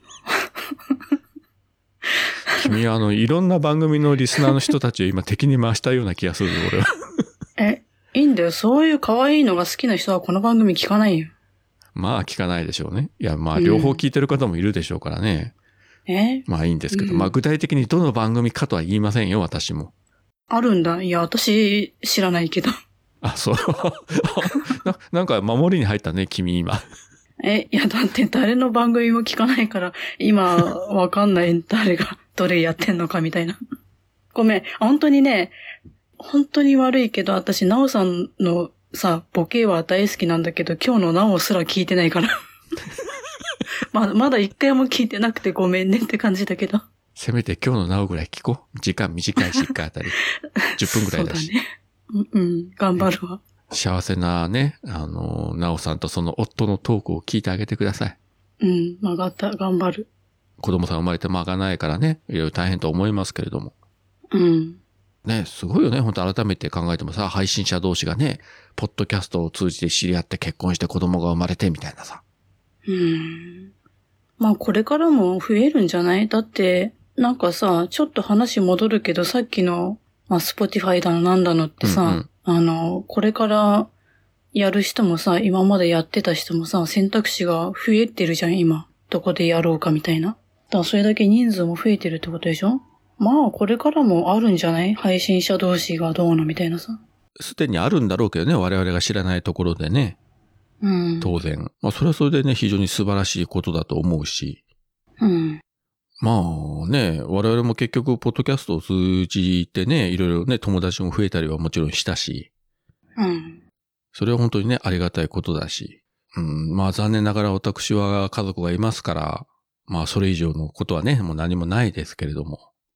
君はあの、いろんな番組のリスナーの人たちを今敵に回したような気がする、俺は。え、いいんだよ。そういう可愛いのが好きな人はこの番組聞かないよ。まあ、聞かないでしょうね。いや、まあ、両方聞いてる方もいるでしょうからね。えまあ、いいんですけど、うんまあ、具体的にどの番組かとは言いませんよ、私も。あるんだ。いや、私知らないけど。あ、そう。 ななんか、守りに入ったね、君今。え、いや、だって誰の番組も聞かないから、今、わかんない誰が、どれやってんのかみたいな。ごめん。本当にね、本当に悪いけど、私、なおさんのさ、ボケは大好きなんだけど、今日のなおすら聞いてな いから。まだ、まだ一回も聞いてなくてごめんねって感じだけど。せめて今日のなおぐらい聞こう。時間短いし、1回あたり。10分ぐらいだしそう。ね。うんうん、頑張るわ。幸せなね、あの、なおさんとその夫のトークを聞いてあげてください。うん、曲がった、頑張る。子供さん生まれて間がないからね、いろいろ大変と思いますけれども。うん。ね、すごいよね。本当改めて考えてもさ、配信者同士がね、ポッドキャストを通じて知り合って結婚して子供が生まれてみたいなさ。うん。まあこれからも増えるんじゃないだって、なんかさ、ちょっと話戻るけど、さっきの、まあ、スポティファイだのなんだのってさ、うんうんあの、これからやる人もさ、今までやってた人もさ、選択肢が増えてるじゃん、今。どこでやろうかみたいな。だからそれだけ人数も増えてるってことでしょまあこれからもあるんじゃない配信者同士がどうのみたいなさ。すでにあるんだろうけどね、我々が知らないところでね、うん。当然。まあ、それはそれでね、非常に素晴らしいことだと思うし。うん。まあね、我々も結局、ポッドキャストを通じてね、いろいろね、友達も増えたりはもちろんしたし、うん。それは本当にね、ありがたいことだし。うん、まあ残念ながら私は家族がいますから、まあそれ以上のことはね、もう何もないですけれども。